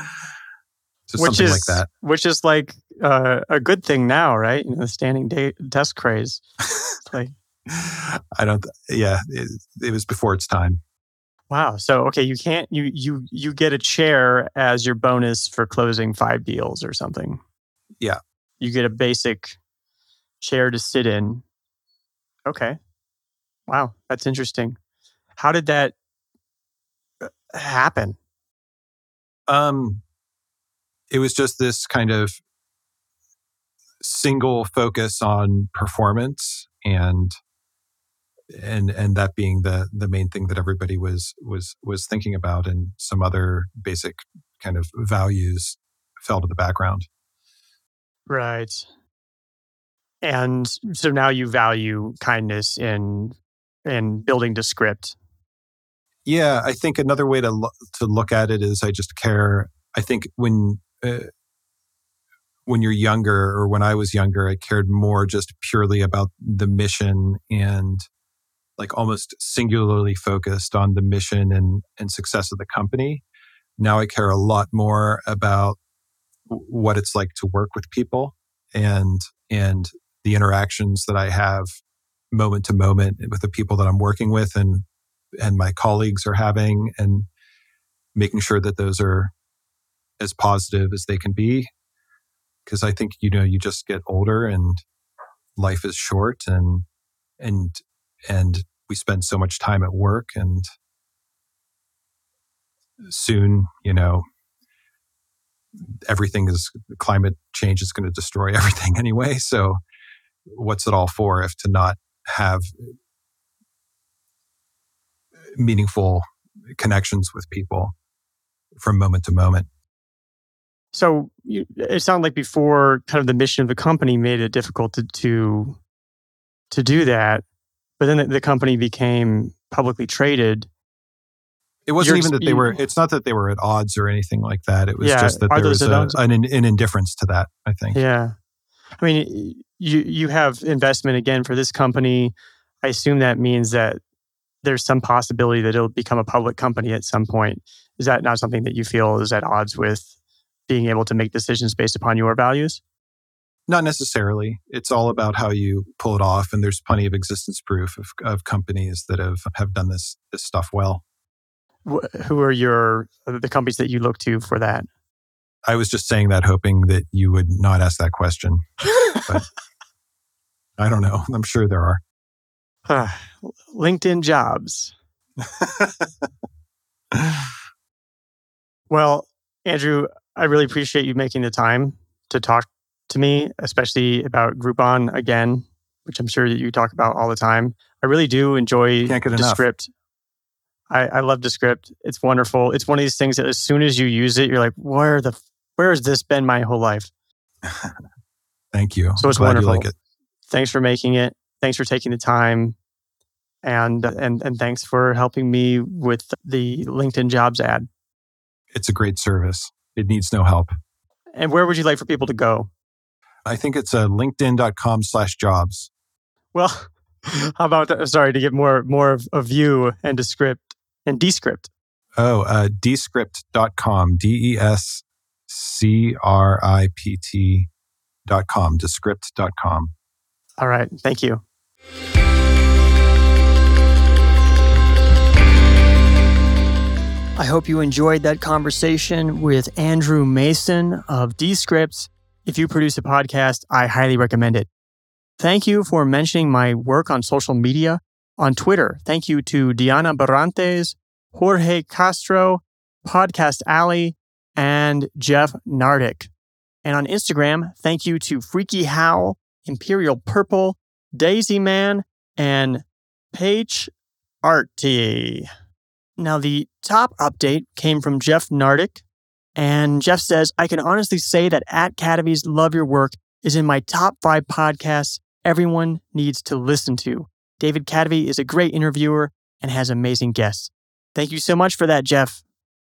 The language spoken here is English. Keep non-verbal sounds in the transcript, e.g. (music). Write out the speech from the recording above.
so which is, like that. Which is like uh, a good thing now, right? You know, the standing day, desk craze. (laughs) like, I don't. Yeah, it, it was before its time. Wow. So okay, you can't you you you get a chair as your bonus for closing five deals or something. Yeah. You get a basic chair to sit in. Okay. Wow, that's interesting. How did that uh, happen? Um, it was just this kind of single focus on performance and and and that being the the main thing that everybody was was was thinking about and some other basic kind of values fell to the background right and so now you value kindness in and building Descript? Yeah, I think another way to lo- to look at it is I just care. I think when uh, when you're younger or when I was younger, I cared more just purely about the mission and like almost singularly focused on the mission and and success of the company. Now I care a lot more about what it's like to work with people and and the interactions that I have moment to moment with the people that I'm working with and and my colleagues are having and making sure that those are as positive as they can be because I think you know you just get older and life is short and and and we spend so much time at work and soon you know everything is climate change is going to destroy (laughs) everything anyway so what's it all for if to not have meaningful connections with people from moment to moment. So you, it sounded like before, kind of the mission of the company made it difficult to to, to do that. But then the, the company became publicly traded. It wasn't even that they were. It's not that they were at odds or anything like that. It was Yeah, just that there was a, an, an indifference to that. I think. Yeah. I mean, you you have investment again for this company. I assume that means that there's some possibility that it'll become a public company at some point. Is that not something that you feel is at odds with being able to make decisions based upon your values? Not necessarily. It's all about how you pull it off, and there's plenty of existence proof of, of companies that have have done this this stuff well. Who are your the companies that you look to for that? I was just saying that, hoping that you would not ask that question. (laughs) I don't know. I'm sure there are. (sighs) LinkedIn jobs. (laughs) Well, Andrew, I really appreciate you making the time to talk to me, especially about Groupon again, which I'm sure that you talk about all the time. I really do enjoy. Descript. I, I love Descript. It's wonderful. It's one of these things that as soon as you use it, you're like, where the where has this been my whole life? (laughs) Thank you. So it's glad wonderful. like it. Thanks for making it. Thanks for taking the time. And and and thanks for helping me with the LinkedIn jobs ad. It's a great service. It needs no help. And where would you like for people to go? I think it's uh, linkedin.com slash jobs. Well, (laughs) how about that? Sorry to get more more of a view and Descript and Descript. Oh, uh, descript.com, D E S C R I P T dot com, descript.com. All right, thank you. I hope you enjoyed that conversation with Andrew Mason of Descript. If you produce a podcast, I highly recommend it. Thank you for mentioning my work on social media. On Twitter, thank you to Diana Barrantes, Jorge Castro, Podcast Alley, and Jeff Nardick. And on Instagram, thank you to Freaky Howl, Imperial Purple, Daisy Man, and Paige Arty. Now, the top update came from Jeff Nardick, and Jeff says, I can honestly say that At Kadavy's Love Your Work is in my top five podcasts everyone needs to listen to. David Kadavy is a great interviewer and has amazing guests. Thank you so much for that, Jeff.